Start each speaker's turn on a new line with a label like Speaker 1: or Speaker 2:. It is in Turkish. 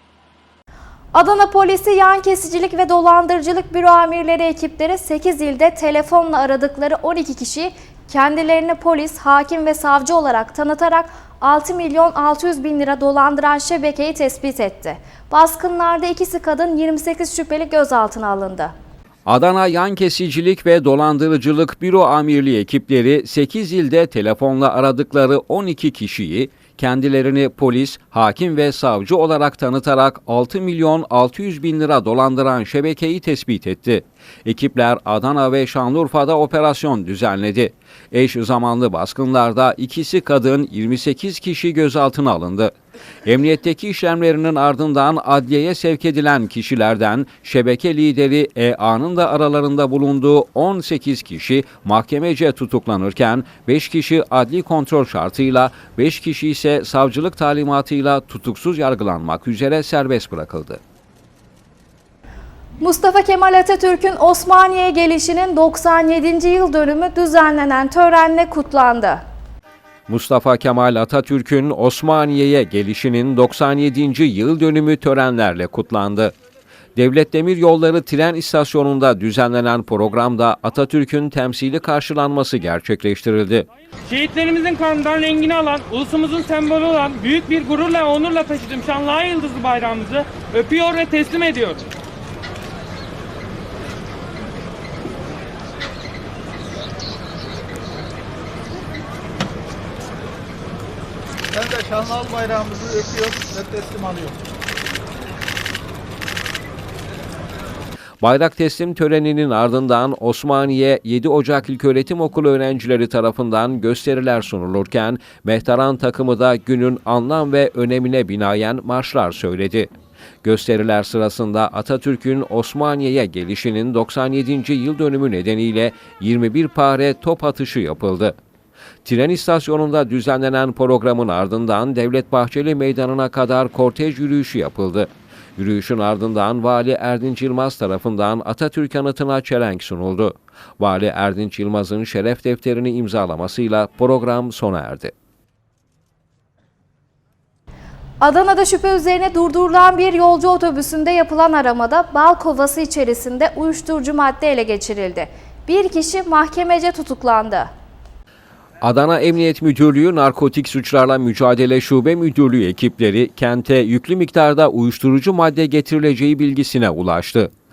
Speaker 1: Adana polisi yan kesicilik ve dolandırıcılık büro amirleri ekipleri 8 ilde telefonla aradıkları 12 kişi kendilerini polis, hakim ve savcı olarak tanıtarak 6 milyon 600 bin lira dolandıran şebekeyi tespit etti. Baskınlarda ikisi kadın 28 şüpheli gözaltına alındı.
Speaker 2: Adana Yan Kesicilik ve Dolandırıcılık Büro Amirliği ekipleri 8 ilde telefonla aradıkları 12 kişiyi kendilerini polis, hakim ve savcı olarak tanıtarak 6 milyon 600 bin lira dolandıran şebekeyi tespit etti. Ekipler Adana ve Şanlıurfa'da operasyon düzenledi. Eş zamanlı baskınlarda ikisi kadın 28 kişi gözaltına alındı. Emniyetteki işlemlerinin ardından adliyeye sevk edilen kişilerden şebeke lideri EA'nın da aralarında bulunduğu 18 kişi mahkemece tutuklanırken 5 kişi adli kontrol şartıyla 5 kişi ise savcılık talimatıyla tutuksuz yargılanmak üzere serbest bırakıldı.
Speaker 1: Mustafa Kemal Atatürk'ün Osmaniye'ye gelişinin 97. yıl dönümü düzenlenen törenle kutlandı.
Speaker 2: Mustafa Kemal Atatürk'ün Osmaniye'ye gelişinin 97. yıl dönümü törenlerle kutlandı. Devlet Demir Yolları tren istasyonunda düzenlenen programda Atatürk'ün temsili karşılanması gerçekleştirildi.
Speaker 3: Şehitlerimizin kanından rengini alan, ulusumuzun sembolü olan büyük bir gururla onurla taşıdığım şanlı yıldızlı bayrağımızı öpüyor ve teslim ediyorum.
Speaker 4: Ben de şanlı bayrağımızı öpüyor ve teslim alıyorum.
Speaker 2: Bayrak teslim töreninin ardından Osmaniye 7 Ocak İlköğretim Okulu öğrencileri tarafından gösteriler sunulurken Mehtaran takımı da günün anlam ve önemine binaen marşlar söyledi. Gösteriler sırasında Atatürk'ün Osmaniye'ye gelişinin 97. yıl dönümü nedeniyle 21 pare top atışı yapıldı. Tren istasyonunda düzenlenen programın ardından Devlet Bahçeli Meydanı'na kadar kortej yürüyüşü yapıldı. Yürüyüşün ardından Vali Erdinç Yılmaz tarafından Atatürk anıtına çelenk sunuldu. Vali Erdinç Yılmaz'ın şeref defterini imzalamasıyla program sona erdi.
Speaker 1: Adana'da şüphe üzerine durdurulan bir yolcu otobüsünde yapılan aramada bal kovası içerisinde uyuşturucu madde ele geçirildi. Bir kişi mahkemece tutuklandı.
Speaker 2: Adana Emniyet Müdürlüğü Narkotik Suçlarla Mücadele Şube Müdürlüğü ekipleri kente yüklü miktarda uyuşturucu madde getirileceği bilgisine ulaştı.